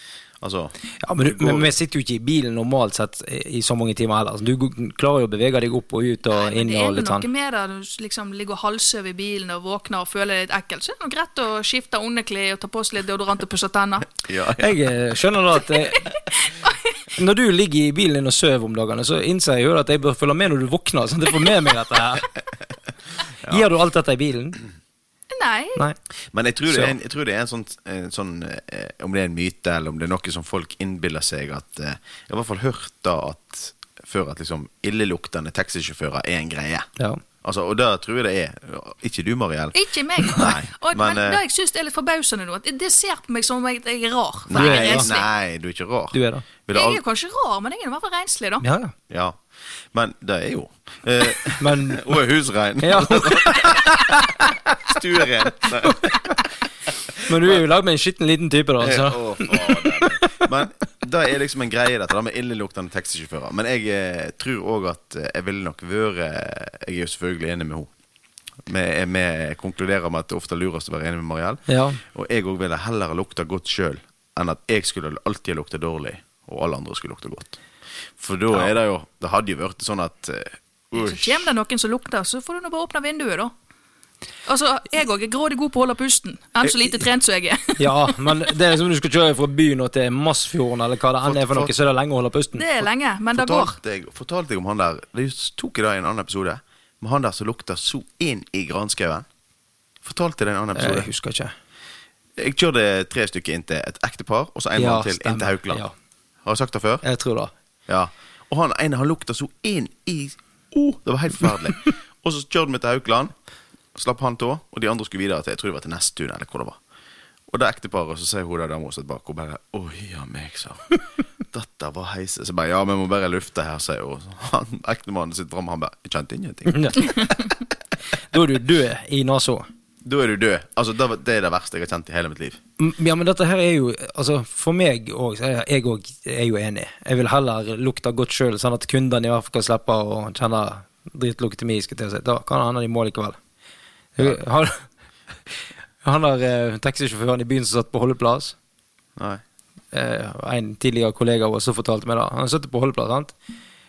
Altså Ja, men, du, men vi sitter jo ikke i bilen normalt sett i i så mange timer heller. Så Du g- klarer jo å bevege deg opp og ut og inn Det er og jo litt noe sånn. med det. Du liksom ligger og halvsover i bilen og våkner og føler deg litt ekkel. Så er det noe greit å skifte underklær og ta på seg litt deodorant og pusse tenner. ja, ja. Jeg eh, skjønner da at eh, Når du ligger i bilen din og sover om dagene, så innser jeg jo at jeg bør følge med når du våkner, sånn at jeg får med meg dette her. Gir du alt dette i bilen? Nei. Nei. Men jeg tror, det Så- er en, jeg tror det er en sånn, en sånn eh, Om det er en myte, eller om det er noe som folk innbiller seg at eh, Jeg har i hvert fall hørt da at før at liksom illeluktende taxisjåfører er en greie. Ja. Altså, og det tror jeg det er. Ikke du, Mariell. Ikke meg. Nei, og, men, men, eh, det jeg syns er litt forbausende nå, at det ser på meg som om jeg, jeg er rar. for Nei, jeg er ja. renslig. nei, du er ikke rar. Du er det. Vil Jeg er al- jo kanskje rar, men jeg er i hvert fall renslig, da. Ja, ja. Ja. Men det er jo. Eh, Men Hun er husrein. ja. Stueren. Nei. Men du er jo i lag med en skitten liten type, da. altså. Eh, Så. å, faen. Men det er liksom en greie, dette da, med illeluktende taxisjåfører. Men jeg eh, tror òg at eh, jeg ville nok vært eh, Jeg er jo selvfølgelig enig med henne. Vi, eh, vi konkluderer med at det er ofte lurest å være enig med Mariell. Ja. Og jeg òg ville heller lukte godt sjøl enn at jeg skulle alltid lukte dårlig, og alle andre skulle lukte godt. For da er det jo Det hadde jo vært sånn at eh, Så usch. kommer det noen som lukter, så får du nå bare åpne vinduet, da. Altså, jeg òg er grådig god på å holde pusten, enn så lite trent som jeg er. ja, men det er som om du skal kjøre fra byen og til Massfjorden, eller hva det enn er for noe, så er det lenge å holde pusten. Det er lenge, men det går. Fortalte jeg, fortalte jeg om han der Det tok jeg det i en annen episode. Med han der som lukta så inn i granskauen. Fortalte jeg det i en annen Jeg episode. husker ikke. Jeg kjørte tre stykker inn til et ektepar, og så en Ja, mann til inn stemmer. til Haukeland. Ja. Har jeg sagt det før? Jeg tror det. Ja. Og han ene han lukta så inn i oh, Det var helt forferdelig. og så kjørte vi til Haukeland, slapp han tå, og de andre skulle videre til jeg tror det var til Nesttun. eller hvor det var. Og det ekteparet, så sier hun der dama som satt bak, og bare Å ja, meg, sa hun. Dette var heise. Så jeg bare Ja, vi må bare lufte her, sier hun. Så Han ektemannen sitter framme, han bare Jeg kjente ingenting. Ja. Da er du død i nesa. Da er du død. Altså, det, var- det er det verste jeg har kjent i hele mitt liv. M- Ja, men dette her er jo Altså, for meg òg, jeg òg er jo enig. Jeg vil heller lukte godt sjøl, sånn at kundene i hvert fall kan slippe å kjenne drittlukt i meg. skal jeg til å si. Da kan han ha det i mål likevel. Han, han der eh, taxisjåføren i byen som satt på holdeplass Nei. eh, en tidligere kollega av oss som fortalte meg det. Han satt på holdeplass. sant?